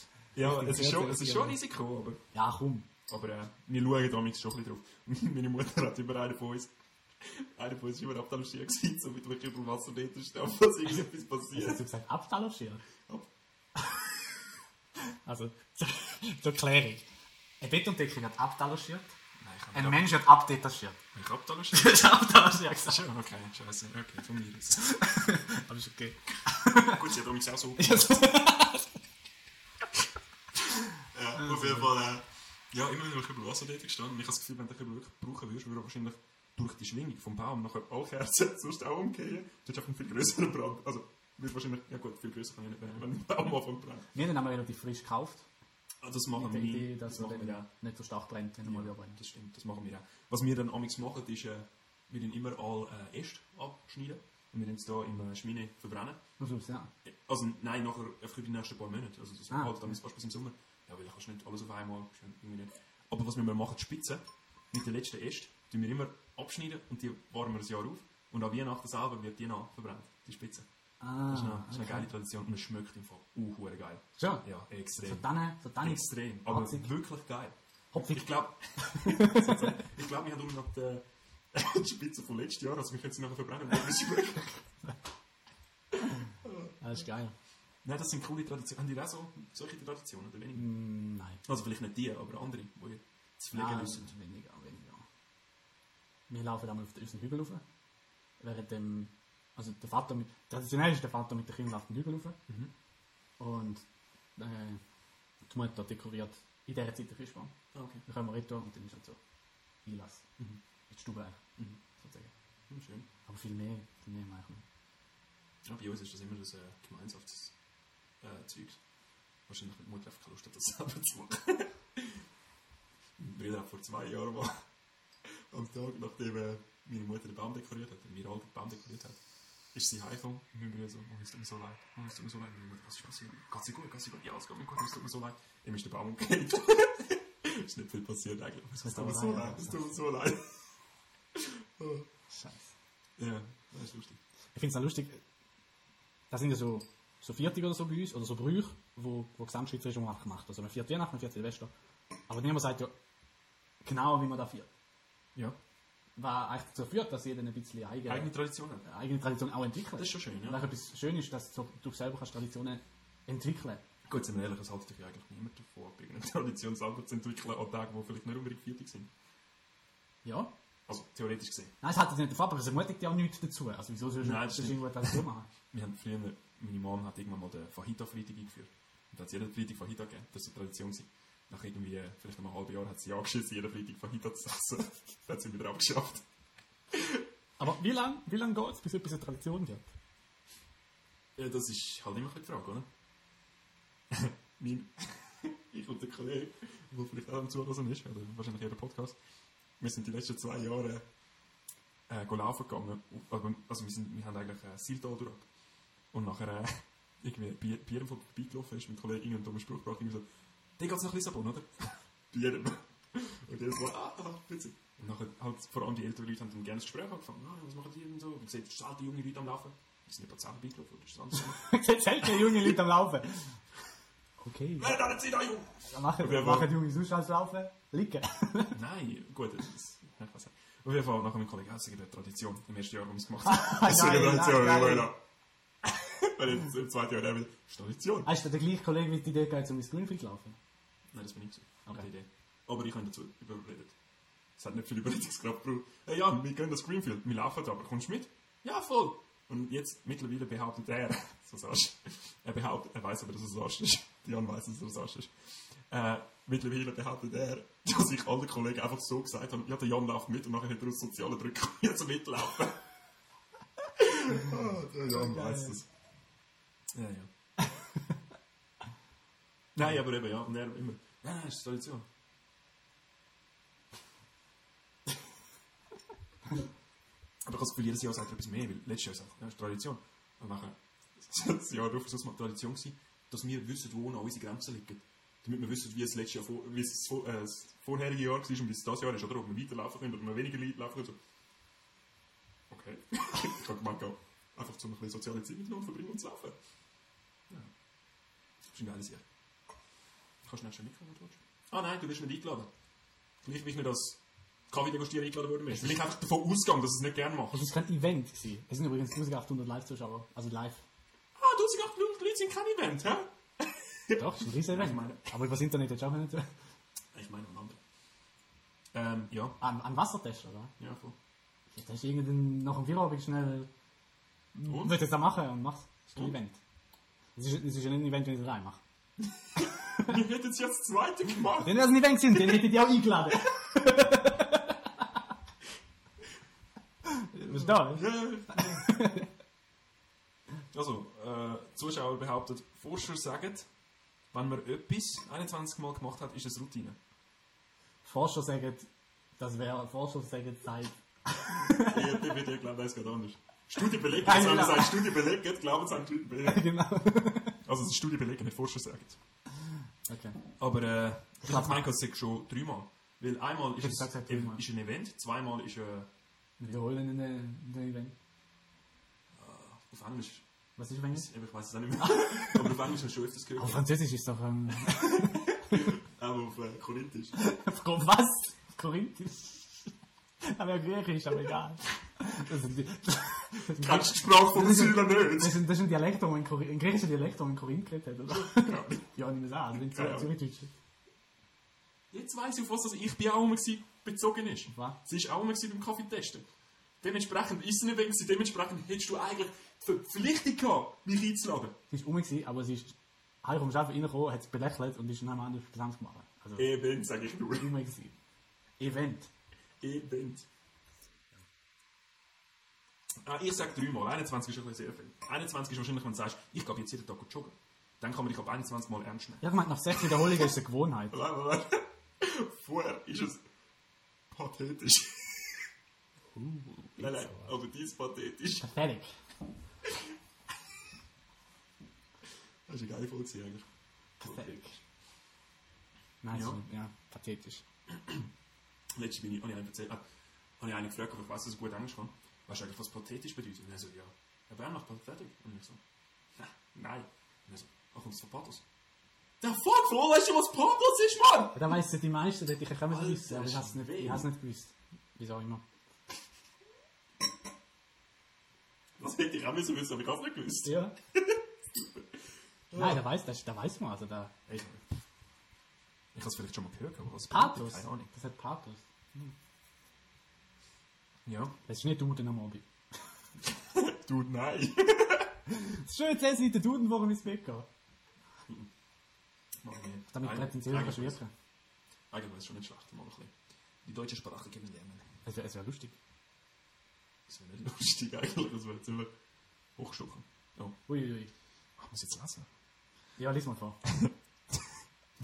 Ja, Richtig es ist schon, es ist kreativ, schon ein ja. Risiko, aber, Ja, komm. aber äh, wir schauen damit schon ein bisschen drauf. Meine Mutter hat über einen von uns, einer von uns war immer ab dem Skier gewesen, so mit dem über Wasser nicht stehen, falls irgendetwas Hast passiert. du gesagt Abfall auf Schirr? Ab- also, zur, zur Klärung. Eine Bettundecke wird abtalaschiert, Nein, ich ein habe Mensch wird abdetachiert. mich abgetan. Du hast abtalaschiert gesagt. Okay, scheiße, okay, von mir ist Aber ist okay. Gut, sie hat übrigens auch so. ja, Ja, auf jeden Fall. Äh, ja, immer wenn ich über Wasser dort gestanden und ich habe das Gefühl, wenn du dich wirklich brauchen würdest, würde er wahrscheinlich durch die Schwingung vom Baum nachher alle Kerzen sonst auch umgehen. Du hast einfach einen viel größeren Brand. Also, wird wahrscheinlich, ja gut, viel größer kann ich nicht werden, wenn der Baum anfängt zu brennen. wir haben ihn aber relativ frisch gekauft, Ah, das mit machen der wir Idee, das, dass er machen wir dann auch. nicht so stark brennt, wenn er mal wieder brennt. Das stimmt, das machen wir auch. Was wir dann amigs machen, ist, äh, wir dann immer alle äh, Äste abschneiden und wir dann hier im äh, Schmine verbrennen. Muss aus, ja. Also nein, nachher einfach in den nächsten paar Monaten. Also das Ah, halt dann fast bis im Sommer. Ja, weil du kannst nicht alles auf einmal. ist ja irgendwie Nicht. Aber was wir mal machen, die Spitze, mit der letzten Äste, die wir immer abschneiden und die warmen wir ein Jahr auf. Und an Weihnachten selber wird die noch verbrannt, die Spitze. Ah, Das ist, eine, das ist eine geile Tradition und es schmeckt im Fall uh, hure geil. Schon? Ja, So extrem. dann, so dann ist Extrem, aber Harzig. wirklich geil. Hopfig. Ich glaube, ich glaube, wir haben unten noch äh, die, die Spitze vom letzten Jahr, also wir können sie nachher verbrennen. aber das ist wirklich- Ja, Das ist geil. Nein, das sind coole Traditionen. Haben die auch so, solche Traditionen oder weniger? Hm, Nein. Also vielleicht nicht die, aber andere, die ihr zu pflegen Nein, müssen. weniger, weniger. Wir laufen einmal auf den- unseren Hügel rauf. Während dem, also der Vater mit, traditionell ist der Vater mit den Kindern auf den Hügel rauf. Und äh, die Mutter dekoriert in dieser Zeit den Fischbaum. Ah, okay. Dann können wir retour und dann ist halt so Einlass. In die Stube eigentlich, sozusagen. Hm, schön. Aber viel mehr, viel mehr machen wir nicht. Ja, bei uns ist das immer das äh, Gemeinschaftszeug. Äh, Zeug. Wahrscheinlich hat die Mutter einfach keine Lust, hat, das selber zu machen. mein Bruder hat vor zwei Jahren mal am Tag, nachdem äh, meine Mutter den Baum dekoriert hat, und wir alle den Baum dekoriert hat, ist sie heimgekommen und mein Bruder so, oh, es tut mir so leid, oh, es tut mir so leid. Und meine Mutter, was ist passiert? Geht sie gut, geht sie gut? Ja, es geht mir gut, es tut mir so leid. Ihm ist der Baum umgekehrt. ist nicht viel passiert eigentlich. Es tut mir so leid, es tut mir so leid. Oh. Scheiße. Ja, das ist lustig. Ich finde es auch lustig, das sind ja so, so Viertig oder so bei uns, oder so Brüche, wo, wo Gesamtschweizerisch um gemacht Also man viert Weihnachten, man viert Silvester. Aber niemand sagt ja genau, wie man da viert. Ja. Was eigentlich dazu führt, dass jeder ein bisschen eigene, Eigene Tradition hat. eigene Tradition auch entwickelt. Das ist schon schön, ja. Und auch etwas schön ist, dass so, du selber kannst Traditionen entwickeln Gut, sind wir ehrlich, es hält dich ja eigentlich niemand davon ab, irgendeine Tradition selber zu entwickeln an Tagen, die vielleicht nicht unbedingt viertig sind. Ja. Also, theoretisch gesehen. Nein, es hat jetzt nicht davon, aber es ermutigt ja auch nichts dazu. Also wieso sollst du Nein, das das stimmt. irgendwo Tradition machen? Wir haben früher, meine Mom hat irgendwann mal den Fajita-Freitag eingeführt. Und da hat es jeden Freitag Fajita gegeben. Das ist eine Tradition gewesen. Nach irgendwie, äh, vielleicht einem halben Jahr hat sie angeschissen, jeden Freitag Fajita zu essen. Dann hat sie wieder abgeschafft. Aber wie lange wie lang geht es, bis etwas eine Tradition wird? Ja, das ist halt immer ein bisschen die Frage, oder? mein, ich und der Kollege, der vielleicht auch am Zuhören ist, oder wahrscheinlich jeder Podcast, wir sind die letzten zwei Jahre äh, go laufen gegangen. Auf- aber- Also wir, sind, wir haben eigentlich äh, Siltal durch. Und nachher äh, irgendwie Bier, Bier von vorbeigelaufen ist, mein Kollege irgendeinen dummen Spruch gebracht, irgendwie so, «Dann geht's nach Lissabon, oder?» «Bier.» Und jedes Mal, «Ah, ah, witzig.» Und nachher halt vor allem die älteren Leute haben dann gerne das Gespräch angefangen, «Ah, was machen die denn so?» Und man sieht, es sind alte junge Leute am Laufen. Die sind nicht bei 10 vorbeigelaufen, oder ist das anders? Jetzt hält der junge Leute am Laufen. Okay. «Wer hat denn da, Junge?» Dann machen, Wer wir war- machen die Jungs sonst als Laufen. Liegen. Nein, gut, das ist. Ich weiß nicht. Auf jeden Fall, nachher mein Kollege, das ist eine Tradition. Im ersten Jahr haben wir es gemacht. Das ist eine Nein, Tradition, nein, nein. voilà. Weil jetzt im zweiten Jahr dann wieder. Das ist Tradition. Hast du den gleichen Kollegen mit die Idee gehabt, um ins Grünfeld zu laufen? Nein, das bin ich gewesen. Okay. Idee. Aber ich habe dazu überredet. Es hat nicht viel Überredungskraft gebraucht. Hey, ja, wir gehen das Greenfield. Wir laufen da, aber kommst du mit? Ja, voll. Und jetzt, mittlerweile behauptet er, so sagst er behauptet, er weiß aber, dass er so ist. Dion weiß, dass er so ist. Äh, mittlerweile behauptet er, dass ich alle Kollegen einfach so gesagt habe, ja, der Jan läuft mit und nachher hat er aus sozialen Brücken jetzt mitlaufen. Ah, der Jan weiß das. Ja, ja. Nein, aber eben, ja. Und er immer, nein, nein, das ist Tradition. aber ich habe das Gefühl, jedes Jahr sagt er etwas mehr, weil letztes Jahr sagt er, ja, das ist Tradition. Und nachher, das Jahr darauf war es mal Tradition, gewesen, dass wir wissen, wo noch unsere Grenzen liegen. Damit wir wissen, wie es letztes Jahr, vor, wie es vor, äh, das vorherige Jahr war und wie es das Jahr ist, oder ob wir weiterlaufen können, oder ob wir weniger Leute laufen können. So. Okay. ich habe gemeint, ja, einfach zum ein bisschen soziale Zeit miteinander verbringen und zu laufen. Ja. Das ist ein geiles Jahr. Kannst du nicht schon mitkommen, wenn du willst? Ah nein, du bist nicht eingeladen. Gleich wie ich nicht als Kaffee-Degustier eingeladen worden bin. Weil ich einfach davon ausgegangen, dass ich es nicht gerne mache. Es ist kein Event gewesen. Es sind übrigens 1800 Live-Zuschauer. Also live. Ah, 1800 Leute sind kein Event, hä? Doch, es ist ein riesen Nein, ich meine- Event. Aber übers Internet hättest du auch nicht. Ich meine, am anderen. Ähm, ja. An, an Wassertest, oder? Ja, voll. Jetzt hast du irgendeinen nach dem Vierabend schnell. Und? Willst du das auch machen und machst. Das ist ein Und? Event. Es ist, es ist ja nicht ein Event, wenn ich es allein mache. Wir hätten es ja das zweite gemacht. Wenn das ein Event sind, dann hätte ich die auch eingeladen. Bist du da? also, äh, Zuschauer behauptet, Forscher sagen, wenn man etwas 21 Mal gemacht hat, ist es Routine. Forscher sagen, das wäre, Forscher sagen, Zeit. Ja, bitte, ich glaube, das geht anders. Studie belegt, Nein, wenn man klar. sagt, Studie belegt, glauben es an die Leute belegt. genau. Also, es ist Studie belegt, nicht Forscher sagen. Okay. Aber äh, ich habe gemeint, es sei schon dreimal. Weil einmal ist, hab es, gesagt, dreimal. ist ein Event, zweimal ist äh, Wir wiederholen in den, den Event. auf Englisch. Was ist Event? Ich weiß es auch nicht mehr. Aber auf Englisch habe ich schon öfters Auf gehört. Französisch ist doch, ähm, Aber auf äh, Korinthisch. was? Korinthisch? Aber ja, griechisch, aber egal. Das sind die, Kennst du die Sprache von Syrer Das nicht? ist ein, das ist ein Dialekt, den man in Korinth, ein griechischer Dialekt, den man in Korinth geredet hat, oder? ja, nicht mehr sagen, das Ja, ja. sind Zürichdeutsche. Jetzt weiss ich, auf was das ich bin auch immer gewesen, bezogen ist. Was? Sie war auch immer gewesen beim Kaffeetesten. Dementsprechend ist sie nicht weg. gewesen. Dementsprechend hättest du eigentlich die Verpflichtung gehabt, mich einzuladen. Sie ist um, gewesen, aber sie ist heim vom Schaffen reingekommen, hat es belächelt und ist dann einmal anders Gesamt gemacht. Also, Event, sag ich nur. um gewesen. Event. Event. Ah, ich sage dreimal. 21 ist ein bisschen sehr viel. 21 ist wahrscheinlich, wenn du sagst, ich gehe jetzt jeden Tag joggen. Dann kann man dich ab 21 Mal ernst nehmen. Ja, gemeint, nach sechs Wiederholungen ist es eine Gewohnheit. Warte, warte, warte. Vorher ist es pathetisch. nein, nein, aber dies pathetisch. Fertig. Das ist eine geile Vollziehung eigentlich. Pathetisch. Nein, Ja. so, ja, pathetisch. Letztes bin ich, habe ich einen erzählt, ah, habe ich einen gefragt, ob ich weiß, dass ich gut Englisch kann. Weißt du eigentlich, was pathetisch bedeutet? Und er so, ja. Ja, Bern macht pathetisch. Und ich so, "Na, nein. Und er so, wo kommt es von Pathos? Der fuck, Flo, weißt du, was Pathos ist, Mann? Ja, da weiss ja die meisten, die ich kommen Alter, wissen, aber ich hab's nicht, Schwede. ich hab's nicht gewusst. Wieso auch immer. Das hätte ich auch wissen müssen, aber ich habe es nicht gewusst. Ja. Nein, da weiß, das, da weiß man, also da. Ey, Ich habe es vielleicht schon mal gehört, aber was Pathos. Keine Ahnung. Das hat Pathos. Ja. Das ist nicht Duden am Abend. Du, nein. Das ist schön, jetzt hast du den Duden, warum ins Bett gehen. Damit bleibt es selber Eigentlich wirken. wäre es schon nicht schlecht, mal ein bisschen die deutsche Sprache kennenlernen. Es wäre wär lustig. Das wäre nicht lustig eigentlich, das wäre jetzt immer hochstuchen. Oh, Uiuiui. ich muss jetzt lesen. Ja, lies mal vor.